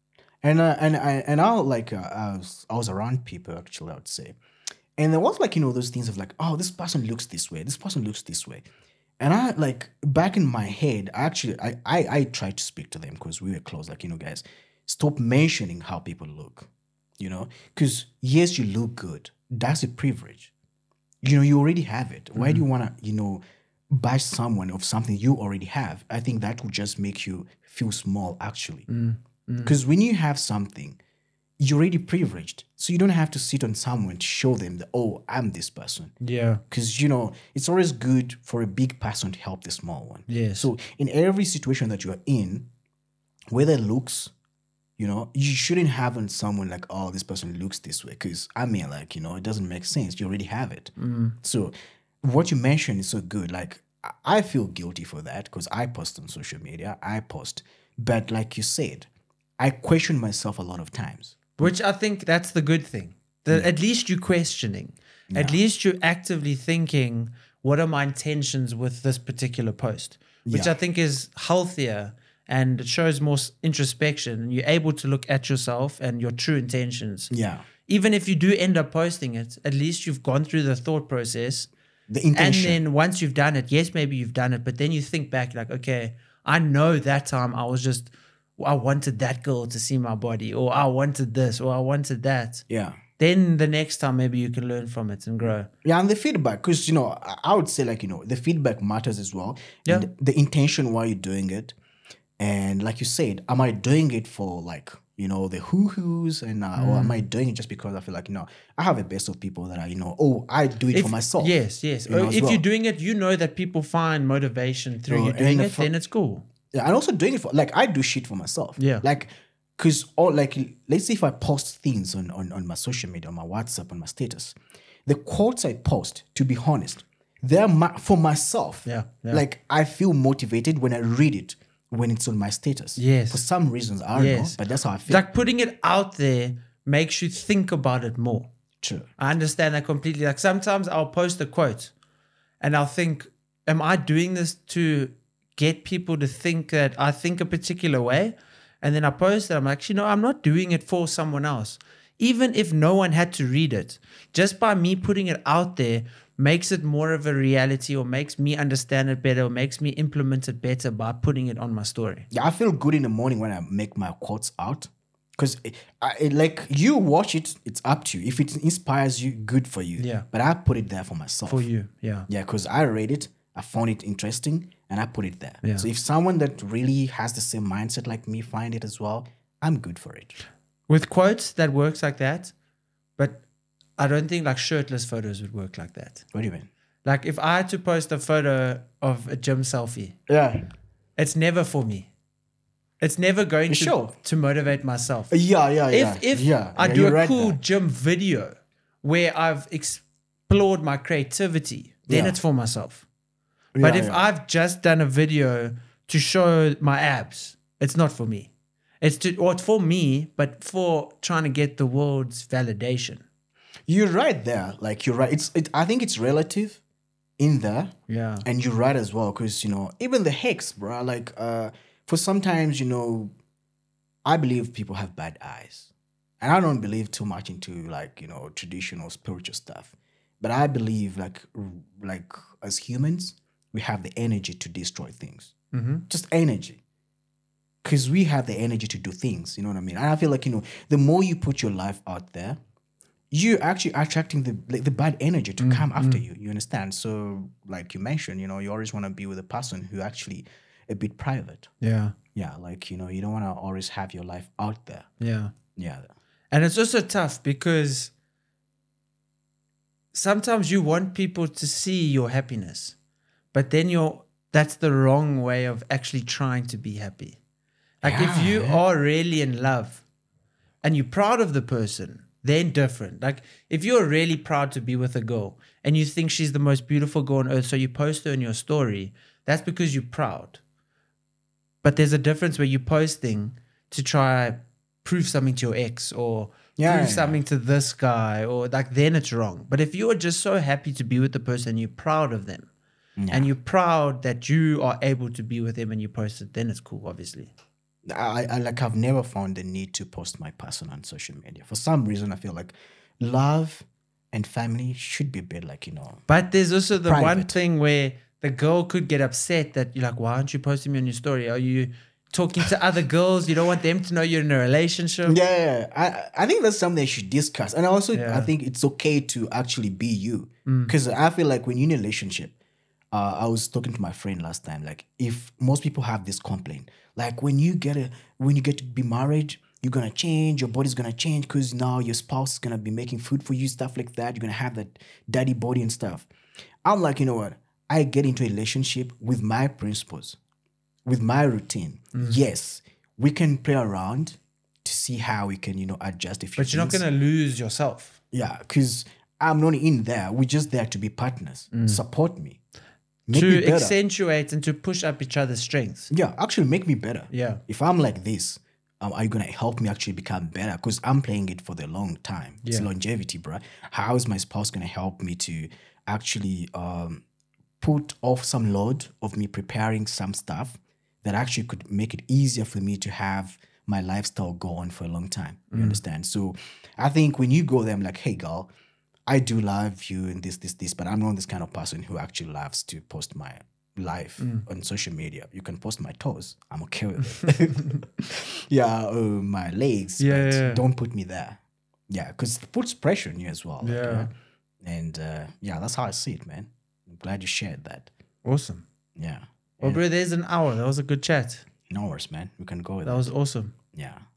And uh, and I and I like uh, I was I was around people actually I would say, and there was like you know those things of like oh this person looks this way this person looks this way, and I like back in my head I actually I I, I tried to speak to them because we were close like you know guys stop mentioning how people look, you know? Because yes you look good. That's a privilege, you know you already have it. Why do you want to you know bash someone of something you already have? I think that would just make you feel small actually. Mm. Because when you have something, you're already privileged. So you don't have to sit on someone to show them that, oh, I'm this person. Yeah. Because, you know, it's always good for a big person to help the small one. Yes. So in every situation that you're in, whether it looks, you know, you shouldn't have on someone like, oh, this person looks this way. Because, I mean, like, you know, it doesn't make sense. You already have it. Mm. So what you mentioned is so good. Like, I feel guilty for that because I post on social media. I post. But like you said, I question myself a lot of times. Which I think that's the good thing. that at least you're questioning. At least you're actively thinking, what are my intentions with this particular post? Which Yeah. I think is healthier and it shows more introspection. You're able to look at yourself and your true intentions. Yeah. Even if you do end up posting it, at least you've gone through the thought process. The intention. And then once you've done it, yes, maybe you've done it, but then you think back like, okay, I know that time I was just, I wanted that girl to see my body, or I wanted this, or I wanted that. yeah. Then the next time, maybe you can learn from it and grow. Yeah, and the feedback, because you know, I- would say like you know, the feedback matters as well. Yeah. And the intention why you're doing it, and like you said, am I doing it for like you know the hoo hoos, and uh, or am Mm. I doing it just because I feel like you know I have a best of people that I you know oh I do it If- for myself. Yes, yes. you know, if well. you're doing it, you know that people find motivation through Oh, you doing it, fu- then it's cool. Yeah, and also doing it for like I do shit for myself. Yeah. Like, cause all like let's say if I post things on on on my social media, on my WhatsApp, on my status, the quotes I post, to be honest, they're my, for myself. Yeah, yeah. Like I feel motivated when I read it when it's on my status. Yes. For some reasons I don't know, but that's how I feel. Like putting it out there makes you think about it more. True. I understand that completely. Like sometimes I'll post a quote and I'll think, am I doing this to get people to think that I think a particular way? And then I post it. I'm like, you know, I'm not doing it for someone else. Even if no one had to read it, just by me putting it out there makes it more of a reality or makes me understand it better or makes me implement it better by putting it on my story. Yeah, I feel good in the morning when I make my quotes out. Because like you watch it, it's up to you. If it inspires you, good for you. Yeah. But I put it there for myself. For you. Yeah. Yeah, because I read it, I found it interesting, and I put it there. Yeah. So if someone that really has the same mindset like me find it as well, I'm good for it. With quotes, that works like that. But I don't think like shirtless photos would work like that. What do you mean? Like if I had to post a photo of a gym selfie, Yeah. it's never for me. It's never going to, Sure. to motivate myself. Yeah, yeah, yeah. If if yeah, I yeah, do a right cool there. gym video where I've explored my creativity, then Yeah. it's for myself. But Yeah, if yeah. I've just done a video to show my abs, it's not for me. It's to or it's for me, but for trying to get the world's validation. You're right there. Like you're right. It's it, I think it's relative in there. Yeah. And you're right as well, because you know, even the hex, bro. Like, uh, for sometimes, you know, I believe people have bad eyes, and I don't believe too much into like you know traditional spiritual stuff, but I believe like like as humans, we have the energy to destroy things, Mm-hmm. just energy, because we have the energy to do things. You know what I mean? And I feel like you know, the more you put your life out there, you're actually attracting the like the bad energy to come after you. You understand? So, like you mentioned, you know, you always want to be with a person who actually a bit private. Yeah. Yeah, like you know, you don't want to always have your life out there. Yeah. Yeah, And it's also tough because sometimes you want people to see your happiness, but then you're that's the wrong way of actually trying to be happy. Like if you Yeah. are really in love and you're proud of the person, then different. Like if you're really proud to be with a girl and you think she's the most beautiful girl on earth, so you post her in your story, that's because you're proud. But there's a difference where you're posting to try prove something to your ex or Yeah, prove yeah, something to this guy or like then it's wrong. But if you are just so happy to be with the person, you're proud of them. And you're proud that you are able to be with them and you post it, then it's cool, obviously. I, I like I've never found the need to post my person on social media. For some reason, I feel like love and family should be a bit like you know. But there's also the one thing where the girl could get upset that you're like, why aren't you posting me on your story? Are you talking to other girls? You don't want them to know you're in a relationship? Yeah. I I think that's something they should discuss, and also Yeah. I think it's okay to actually be you, mm. because I feel like when you're in a relationship, uh, I was talking to my friend last time. Like, if most people have this complaint, like when you get a when you get to be married, you're gonna change, your body's gonna change because now your spouse is gonna be making food for you, stuff like that. You're gonna have that daddy body and stuff. I'm like, you know what? I get into a relationship with my principles, with my routine. Yes, we can play around to see how we can, you know, adjust a few But you're not going to lose yourself. Yeah, because I'm not in there. We're just there to be partners. Support me. Make to accentuate and to push up each other's strengths. yeah, actually make me better. Yeah. If I'm like this, um, are you gonna help me actually become better? Because I'm playing it for the long time. It's Yeah. longevity, bro. How is my spouse gonna help me to actually um, put off some load of me preparing some stuff that actually could make it easier for me to have my lifestyle go on for a long time. You understand? So I think when you go there, I'm like, hey, girl, I do love you and this, this, this, but I'm not this kind of person who actually loves to post my life Mm. on social media. You can post my toes. I'm okay with it. yeah, uh, my legs. Yeah, but yeah. Don't put me there. Yeah, because it puts pressure on you as well. like, Yeah. And uh, yeah, that's how I see it, man. I'm glad you shared that. Awesome. Yeah. Well, bro, there's an hour. That was a good chat. No worries, man. We can go with That that. was awesome. yeah.